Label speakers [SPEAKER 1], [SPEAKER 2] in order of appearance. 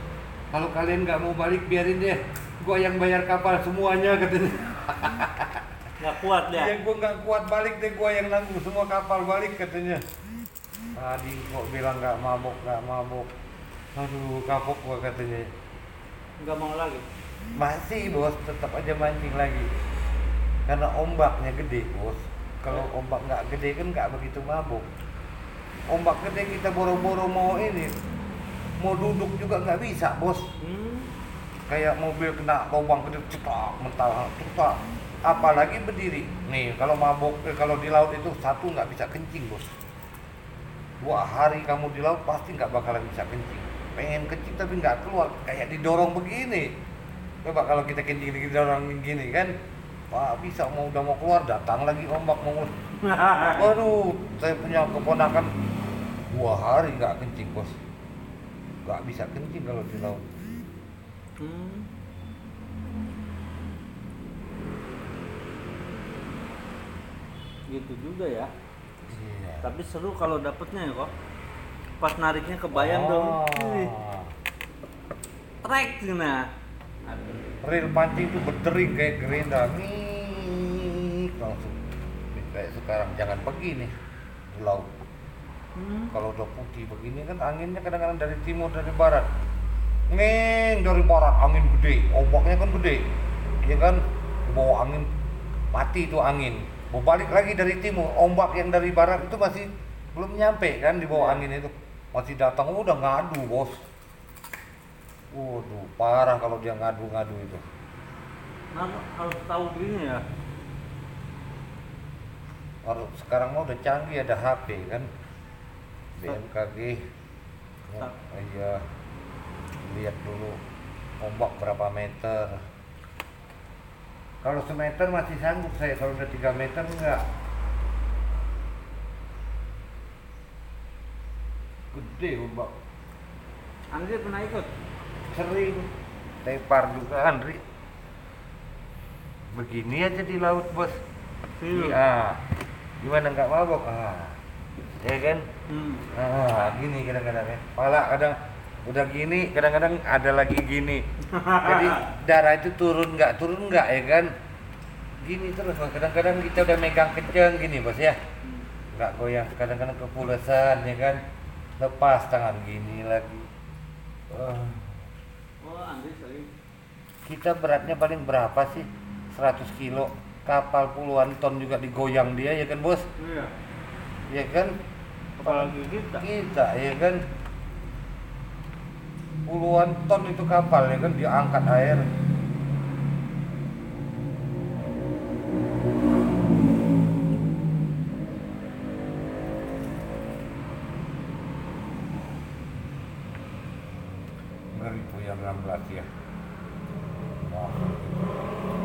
[SPEAKER 1] Kalau kalian nggak mau balik, biarin deh. Gua yang bayar kapal semuanya katanya.
[SPEAKER 2] nggak kuat ya
[SPEAKER 1] Ya gua nggak kuat balik deh, gua yang nanggung semua kapal balik katanya. Tadi kok bilang nggak mabuk, nggak mabuk. Aduh, kapok gua katanya.
[SPEAKER 2] nggak mau lagi
[SPEAKER 1] Masih bos, tetap aja mancing lagi. Karena ombaknya gede bos. Kalau ombak nggak gede kan nggak begitu mabuk. Ombak gede kita boro-boro mau ini, mau duduk juga nggak bisa bos.
[SPEAKER 2] hmm.
[SPEAKER 1] Kayak mobil kena lubang gede cetak mental cetak. Apalagi berdiri. Nih kalau mabuk, eh, kalau di laut itu satu nggak bisa kencing bos. Dua hari kamu di laut pasti nggak bakalan bisa kencing. Pengen kencing tapi nggak keluar, kayak didorong begini. Coba kalau kita kencing didorong begini kan, Wah bisa mau udah mau keluar datang lagi ombak mau Waduh, saya punya keponakan dua hari nggak kencing bos, nggak bisa kencing kalau di laut.
[SPEAKER 2] Hmm. gitu juga ya
[SPEAKER 1] Iya.
[SPEAKER 2] tapi seru kalau dapetnya ya kok pas nariknya kebayang dong.
[SPEAKER 1] Oh.
[SPEAKER 2] Wih, trek nah Aduh.
[SPEAKER 1] Reel pancing tuh berdering kayak gerenda, nih langsung. Kayak sekarang. Jangan begini. Laut
[SPEAKER 2] Hmm.
[SPEAKER 1] kalau udah putih begini kan anginnya kadang-kadang dari timur dari barat. Ngeng dari barat. Angin gede. Ombaknya kan gede. Ya kan? Bawa angin. Mati itu angin. Mau balik lagi dari timur. Ombak yang dari barat itu masih belum nyampe kan di bawah
[SPEAKER 2] Iya.
[SPEAKER 1] angin itu masih datang oh, udah ngadu bos. Waduh parah kalau dia ngadu-ngadu itu.
[SPEAKER 2] Nah, harus tahu gini ya.
[SPEAKER 1] Kalau sekarang mah udah canggih ada HP kan? BMKG
[SPEAKER 2] Tak.
[SPEAKER 1] oh, iya. Lihat dulu ombak berapa meter. Kalau semeter masih sanggup saya kalau udah 3 meter enggak gede ombak
[SPEAKER 2] Andri pernah ikut?
[SPEAKER 1] sering. Tepar juga Andri begini aja di laut bos.
[SPEAKER 2] Iya.
[SPEAKER 1] Iya. gimana nggak mabok? Ah. Ya kan?
[SPEAKER 2] Hmm.
[SPEAKER 1] ah gini kadang-kadang ya. Pala kadang udah gini kadang-kadang ada lagi gini. Jadi darah itu turun nggak turun nggak ya kan? Gini terus kadang-kadang kita udah megang kenceng gini bos ya.
[SPEAKER 2] Hmm.
[SPEAKER 1] nggak goyang kadang-kadang kepulesan ya kan lepas tangan gini lagi.
[SPEAKER 2] Oh, sering.
[SPEAKER 1] kita beratnya paling berapa sih 100 kilo kapal puluhan ton juga digoyang dia ya kan bos
[SPEAKER 2] Iya.
[SPEAKER 1] ya kan
[SPEAKER 2] Apalagi kita.
[SPEAKER 1] kita ya kan puluhan ton itu kapal ya kan diangkat air ngeri tuh yang 16 ya Wah,